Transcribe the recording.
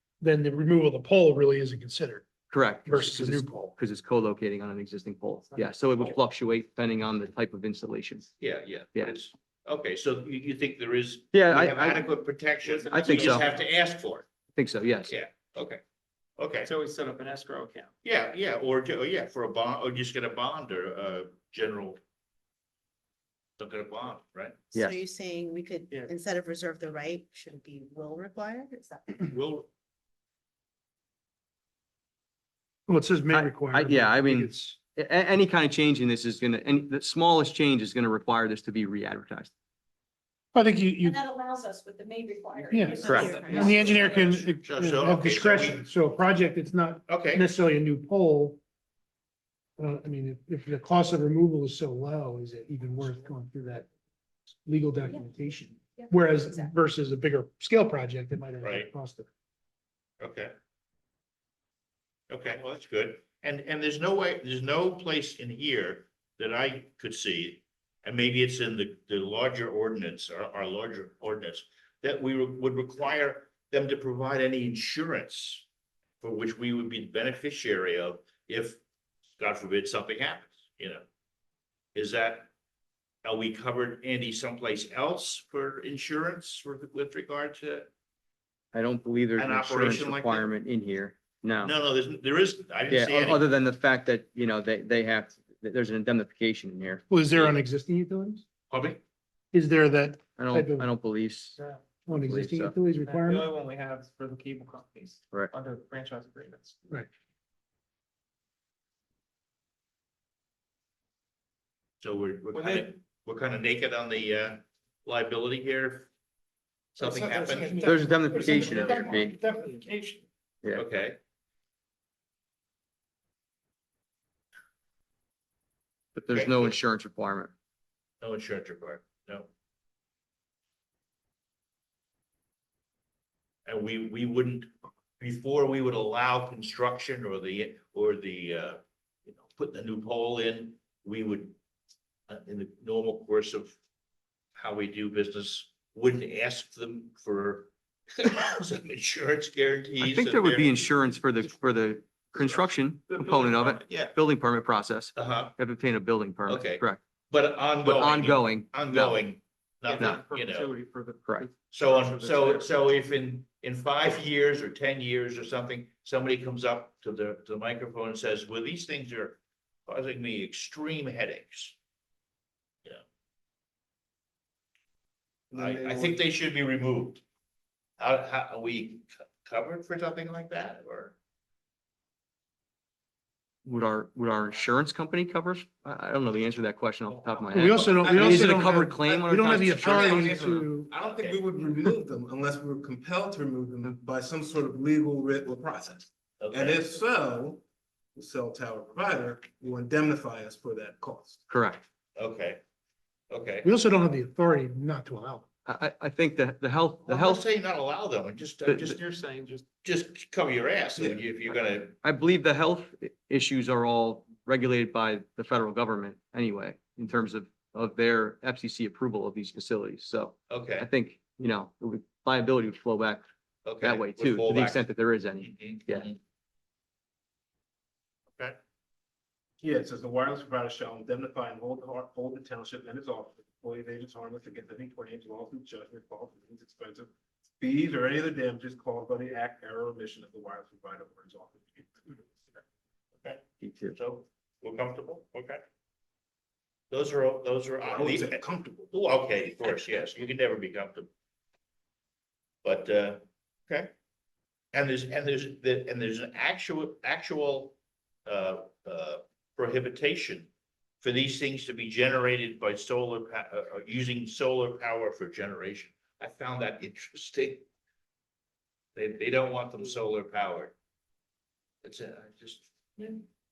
then the removal of the pole really isn't considered Correct. versus a Because new it's- pole. Because it's co-locating on an existing pole. Yeah, so it would fluctuate depending on the type of installation. yeah, yeah. Yeah. It's, okay, so you, you think there is, we Yeah, I, have I adequate protection? I think You just so. have to ask for think so, yes. Yeah. it. Okay. Okay, So we set up an escrow account. yeah, yeah, or, ju- oh, yeah, for a bond, or just get a bond or a general. Look at a bond, right? So Yes. you're saying we could, Yeah. instead of reserve the right, should it be will require? Is that? Mm-hmm. Will, Well, it says may I- I- require. but yeah, I think mean- it's- A- a- any kind of change in this is gonna, and the smallest change is gonna require this to be re-advertised. I think you, you, And that allows us with the may require. Yeah. because Correct. that's- and the engineer can So- uh, so, have okay, so we- discretion. So a project, it's not okay, necessarily a new pole. Uh, I mean, if, if the cost of removal is so low, is it even worth going through that legal documentation? Yeah. Whereas Exactly. versus a bigger scale project, it might have a Right. cost of. okay. Okay, well, that's good. And, and there's no way, there's no place in here that I could see. And maybe it's in the, the larger ordinance, our, our larger ordinance, that we re- would require them to provide any insurance. For which we would be the beneficiary of if, God forbid, something happens, you know? Is that, are we covered, Andy, someplace else for insurance with, with regard to? I don't believe there's an An insurance operation like that? requirement in here. No. No, no, there's, there is, I Yeah, didn't see o- any. other than the fact that, you know, they, they have, that there's an indemnification in here. Well, is there on existing utilities? Public? Is there that I Type don't, of- I don't believe, s- on believe existing so. utilities The only requirement? one we have is for the cable companies. Correct. Under franchise agreements. So we're, we're Well, kind of, we're kind of naked on the uh, liability here. if Something happened, there's indemnification in there, Pete. Indemnification. yeah. okay. but there's Okay. no insurance requirement. No insurance required, no. And we, we wouldn't, before we would allow construction or the, or the, uh, you know, putting a new pole in, we would, uh, in the normal course of how we do business, wouldn't ask them for some insurance guarantees. I think and there would be their- insurance for the, for the construction The building component of it, permit, Yeah, building permit process. uh-huh, Have obtained a building permit, Okay. correct? but ongoing. But ongoing, Ongoing, Yeah, nothing, for you know. perpetuity For the. Correct. So, Sure, on- that's so, fair. so if in, in five years or ten years or something, somebody comes up to the, to the microphone and says, well, these things are causing me extreme headaches. You know. I, I think they should be removed. How, how, are we co- covered for something like that or? would our, would our insurance company covers? I, I don't know the answer to that question off the top of my head. We also don't, we I mean, is also it a don't covered have- claim on We don't our have the constitution? authority to, I don't think we would remove them unless we were compelled to remove them by some sort of legal writ or process. And Okay, if so, the cell tower provider will indemnify us for that cost. Correct. okay, okay. we also don't have the authority not to allow. I, I, I think the, the health, the I'm not health, saying not allow them, I'm just, The- I'm just, You're saying just. just cover your ass if you- if you're gonna, I believe the health i- issues are all regulated by the federal government anyway, in terms of, of their FCC approval of these facilities. So I okay, think, you know, it would- liability would flow back okay. that way would too, to fall the back. extent that there is any. Mhm, Yeah. mhm. Okay. Yeah, it says the wireless provider shall indemnify and hold, har- hold the township and its office, employees, agents harmless against any claims, lawsuit, judgment, false, liens, expensive fees, or any of the damages caused by the act, error, or omission of the wireless provider or its office. Me too. So we're comfortable, okay? Those are, all- those are, I I always leave say it. comfortable. Oh, okay, of course, yes, you can never be comfortable. But, uh, okay. And there's, and there's, the- and there's an actual, actual, uh, uh, prohibition for these things to be generated by solar, pa- uh, uh, using solar power for generation. I found that interesting. They, they don't want them solar powered. It's, uh, I just. yeah.